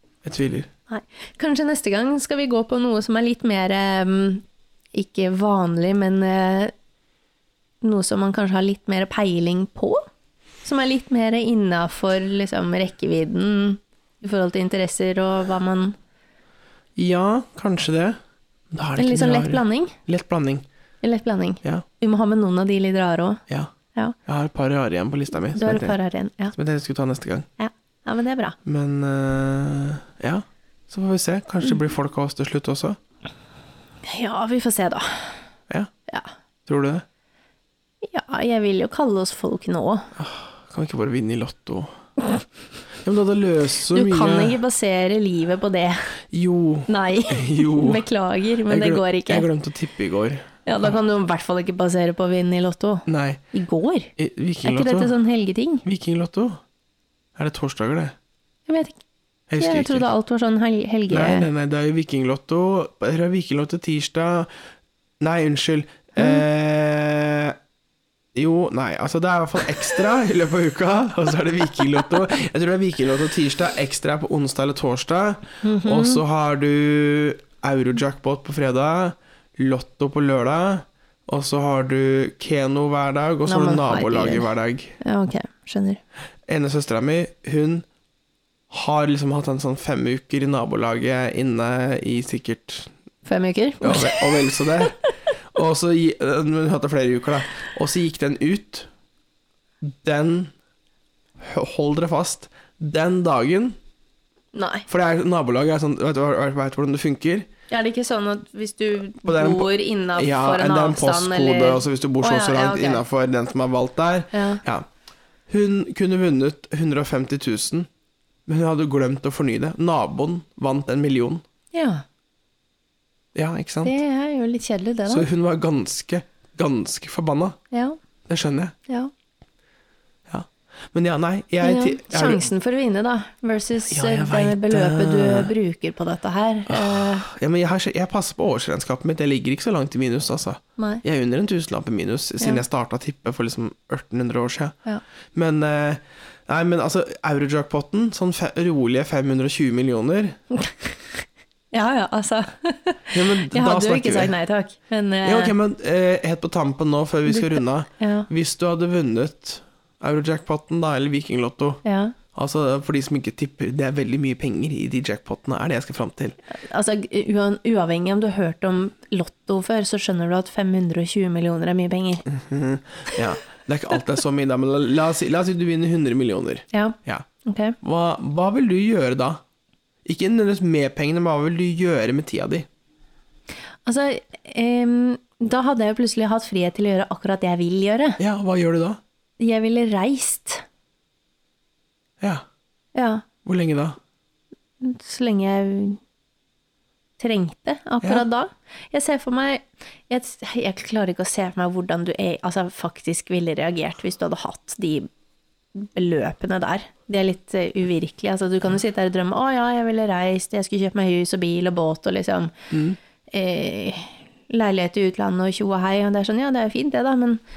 Jeg tviler. Nei. Kanskje neste gang skal vi gå på noe som er litt mer eh, Ikke vanlig, men eh, noe som man kanskje har litt mer peiling på? Som er litt mer innafor liksom, rekkevidden i forhold til interesser og hva man Ja, kanskje det. Men Da er En det ikke litt sånn noe lett rare. blanding. Lett blanding. En lett blanding. Ja. Vi må ha med noen av de litt rare òg. ja. Ja. Jeg har et par rare igjen på lista mi, Du som har jeg et par her igjen. Ja. som jeg tenkte jeg skulle ta neste gang. ja. Ja, men det er bra. Men eh, ja, så får vi se. Kanskje det blir folk av oss til slutt også. Ja, vi får se, da. Ja, Ja. tror du det? ja, jeg vil jo kalle oss folk nå. Kan vi ikke bare vinne i Lotto? Ja, men da hadde løst så Du mye kan ikke basere livet på det. Jo. Nei. Jo. Beklager, men Jeg det glem- går ikke. Jeg glemte å tippe i går. Ja, Da kan du i hvert fall ikke basere på å vinne i Lotto. Nei, I går? i- Er ikke Vikinglotto. dette sånn helgeting? Vikinglotto? Er det torsdager, det? Jeg vet ikke. Jeg husker Jeg ikke. trodde alt var sånn hel helge... Nei, nei, nei, det er jo Vikinglotto. Det er Vikinglotto tirsdag Nei, unnskyld. Mm. Eh, jo, nei, altså det er i hvert fall ekstra i løpet av uka. Og så er det Vikinglotto. Jeg tror det er Vikinglotto tirsdag, ekstra på onsdag eller torsdag. Mhm. Og så har du Eurojackpot på fredag, Lotto på lørdag. Og så har du Keno hver dag, og så Nei, har du men nabolaget herregud. hver dag. Ja, ok. Skjønner. Ene søstera mi, hun har liksom hatt en sånn fem uker i nabolaget inne i sikkert Fem uker? ja, ve- Og vel så det. Og så gi- øh, Hun hadde flere uker, da. Og så gikk den ut. Den Hold dere fast. Den dagen Nei. For det er, nabolaget er sånn Vet du hva- vet du hvordan det funker? Er det ikke sånn at hvis du På den- bor innafor Ja, det en er en avstand postkode, eller og så hvis du bor så, Å, ja, og så ja, langt ok. innafor den som er valgt der, ja. Ja. Hun kunne vunnet 150 000, men hun hadde glemt å fornye det. Naboen vant en million. ja. Ja, ikke sant? Det er jo litt kjedelig, det, Så da. hun var ganske, ganske forbanna. Ja. Det skjønner jeg. ja. Men ja, nei. Jeg, Men ja, ti- er du- Sjansen for å vinne, da, versus Ja, jeg eh, det vet eh. Ah. beløpet du det. bruker på dette her. Eh, ja, men jeg, har, ikke- jeg passer på årsregnskapet mitt. Jeg ligger ikke så langt i minus, altså. nei. Jeg er under en tusenlapp i minus Ja. siden jeg starta å tippe for liksom 1800 år siden. Ja. Men, eh, nei, men altså, eurojackpoten, sånn fe rolige 520 millioner ja ja, altså. ja, men, Jeg da hadde jo snakker ikke vi. sagt nei takk, men eh, Ja, ok, men eh, helt på tampen nå, før vi skal runde av. ja, Hvis du hadde vunnet Eurojackpotten, da, eller Vikinglotto ja. Altså, For de som ikke tipper, det er veldig mye penger i de jackpottene, er det jeg skal fram til. Altså, uan- uavhengig om du har hørt om Lotto før, så skjønner du at 520 millioner er mye Mm. penger. Ja, Det er ikke alt det er så mye, da, men la, la, oss, si- la oss si du vinner 100 millioner. Ja, Ja. ok. Hva, hva vil du gjøre da? Ikke nødvendigvis med pengene, men hva vil du gjøre med tida di? Altså, em, da hadde jeg jo plutselig hatt frihet til å gjøre akkurat det jeg vil gjøre. Ja, hva gjør du da? Jeg ville reist. Ja, Ja, Hvor lenge da? så lenge jeg trengte akkurat da. Jeg ser for meg jeg, jeg klarer ikke å se for meg hvordan du er, altså, faktisk ville reagert hvis du hadde hatt de beløpene der. Det er litt eh, uvirkelig. Altså, du kan jo sitte her og drømme 'Å ja, jeg ville reist, jeg skulle kjøpt meg hus og bil og båt' og liksom eh, Leilighet i utlandet og tjo og hei, og det er sånn Ja, det er jo fint, det, da, men